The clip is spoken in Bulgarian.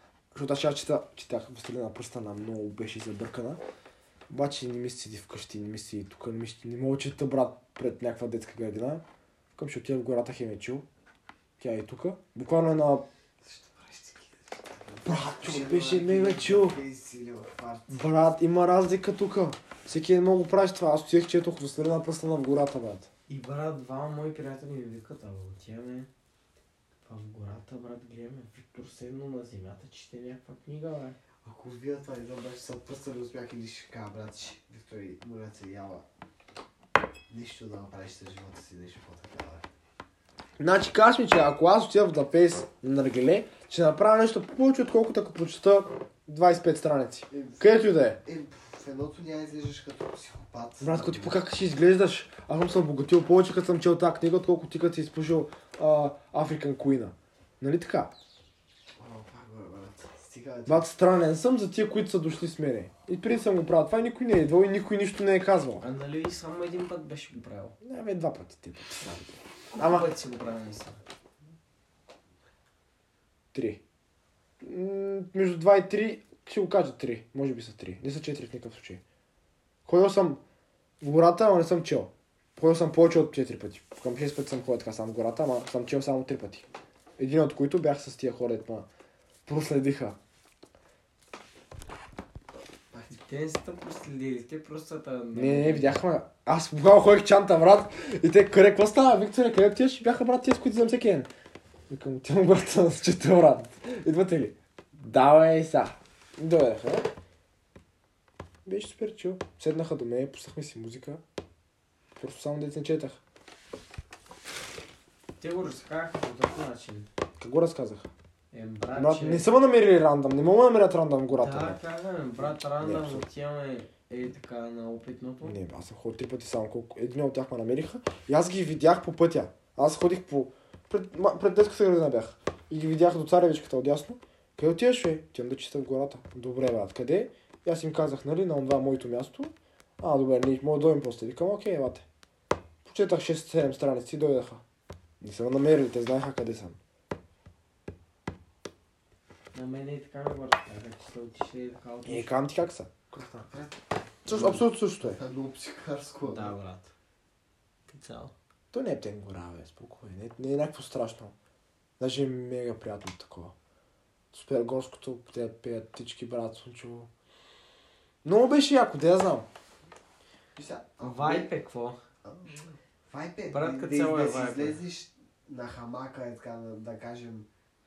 Защото аз ще чета, четях Властелина пръста на много беше забъркана. Обаче не ми се седи вкъщи, не ми се седи тук, не, ми, се- не мога да чета брат пред някаква детска градина. Към ще е отида в гората Хемечил. Тя е тук. Буквално е на... Брат, беше мега чил. Брат, има разлика тук. Всеки е много прави това. Аз отидех, че ето на пръстена в гората, брат. И брат, двама мои приятели ми викат, ама отиваме в гората, брат, гледаме Виктор седно на земята, чете някаква книга, бе. Ако видя това, не знам, беше се отпръста, не успях и ни ще кажа, брат, че Виктор и моля се, яла. Нищо да направиш с живота си, нещо по-такава. Значи казваш ми, че ако аз отида в Дапес на Наргеле, ще направя нещо повече, отколкото ако прочета 25 страници. Където и да е. Е, в едното няма изглеждаш като психопат. Брат, като ти по как ще изглеждаш, аз съм се обогатил повече, като съм чел тази книга, отколкото ти като си изпушил а, African Queen. Нали така? О, пак, бе, брат. Стига, бе. Брат, странен съм за тия, които са дошли с мене. И преди съм го правил това и никой не е идвал и никой нищо не е казвал. А нали и само един път беше го правил? Не, бе, два пъти ти. е Ама... пъти си го правил, наистина? Три. М, между два и три, ще го кажа три. Може би са три. Не са четири в никакъв случай. Ходил съм в гората, ама не съм чел. Ходил съм повече от четири пъти. Към шест пъти съм ходил така сам в гората, ама съм чел само три пъти. Един от които бях с тия хора, дето ме проследиха. Те са те проследили, те просто са... та- Не, не, видяхме. Аз буквално ходих чанта, брат. И те, къде, какво става, Викторе, къде отиваш? Бяха, брат, тия, с които съм всеки ден. Викам, отивам, брат, да се чета, брат. Идвате ли? Давай са. Дойдеха. Беше супер чил. Седнаха до мен, пуснахме си музика. Просто само дете не четах. Те го разказаха по такъв начин. Как го разказах? Е, брат, Брат, че- не са ме намерили рандъм, не мога да намерят рандъм в гората. Да, брат. казвам, брат, Не, рандъм абсурд. отиваме е така на опитното. Не, аз съм ходил три пъти само. Колко... Един от тях ме намериха и аз ги видях по пътя. Аз ходих по... Пред, ма- пред детската градина бях. И ги видях до царевичката отясно. Къде отиваш, бе? Отивам да чета в гората. Добре, брат, къде? И аз им казах, нали, на това моето място. А, добре, ние може да дойдем после. Викам, окей, елате. Почетах 6-7 страници и дойдаха. Не са ме намерили, те знаеха къде съм. На мен е така ми го разказаха, че са отишли е така Е, от... кам ти как са? Също, абсолютно същото е. Едно психарско. Да, брат. Цяло. То не е тен гора, бе, спокойно. Не, не е някакво страшно. Даже е мега приятно такова. Супер горското, те пеят птички, брат, слънчево. Много беше яко, да я знам. И сега, ако Вайп е какво? Вайп е, Брат, като да, цяло е да си вайп, бе. излезеш на хамака, е така да, да кажем.